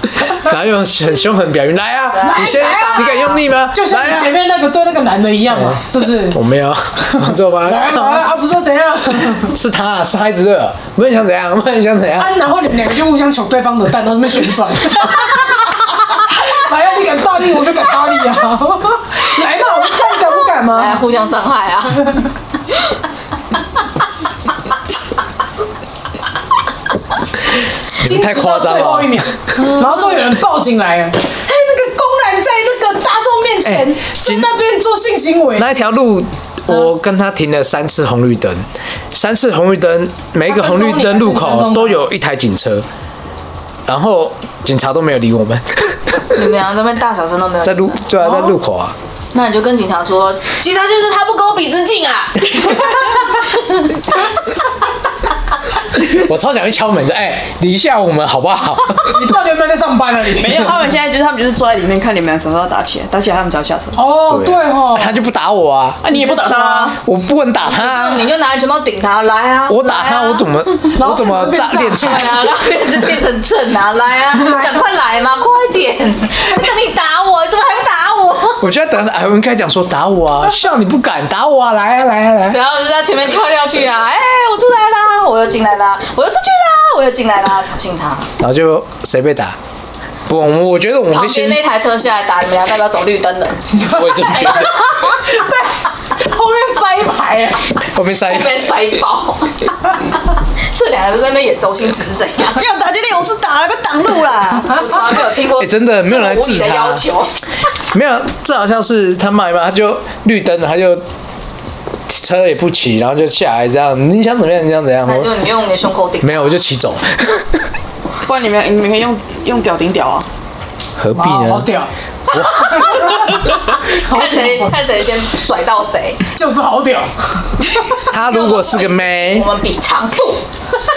然后用很凶狠的表情，来啊！你先来啊，你敢用力吗？就像来你啊前面那个对那个男的一样嘛，是不是？我没有， 我做吗？来啊来啊，啊不说怎样啊， 是他，是他一直热，不然你想怎样？不然你想怎样？然后你们两个就互相求对方的蛋，然后在那边旋转。来啊，你敢大力，我就敢大力啊！来吧，我们看敢不敢哎，吗？互相伤害 啊！你们太夸张最后一了。秒，然后终于有人报警来了。哎，那个公然在那个大众面前哎在那边做性行 为，那一条路，嗯我跟他停了三次红绿灯，三次红绿灯，每一个红绿啊灯路口都有一台警车，然后警察都没有理我 们，你们俩这边大小声都没有，在路对哦啊，在路口啊。那你就跟警察说，警察就是他不跟我比直径啊！我超想去敲门的，哎、理一下我们好不好？哦你到底有没有在上班啊？你没有，他们现在就是他们就是坐在里面看你们俩什么时候打起来，打起来他们才要下车。哦，对哦，他就不打我啊，啊啊，你也不打他啊。我不能打他、啊， 你就拿着拳头顶他，来啊！我打他，来啊我怎么我怎么炸练对财？ 啊，然后就变成正啊，来 啊，赶快来嘛，快点！ 等你打我，你怎么还不打我？ 我觉得等哎，我应该讲说打我啊，笑你不敢打我啊，来啊来啊来啊，然后我就在前面跳跳去啊，哎、我出来啦，我又进来啦，我又出去啦，我又进来啦，挑衅他。然后就谁被打？不，我我觉得我们旁先 边，那台车下来打你们俩，代表走绿灯了。我也这么觉得。后面塞一排啊，后面塞一排被塞爆。 这两个人在那演周星驰是怎样？要打就用是打了，不要挡路啦。我从来没有听过、欸真的没有人来这么无理治的他要求。没有，这好像是他骂一骂，他就绿灯了，他就车也不骑，然后就下来这样，你想怎么样？你想怎样？那就我你用你的胸口顶，没有，我就骑走， 不然你们你们可以用用屌顶屌啊。何必哇，好呢？屌，看谁看谁先甩到谁。就是好屌，他如果是个妹我，们比长度，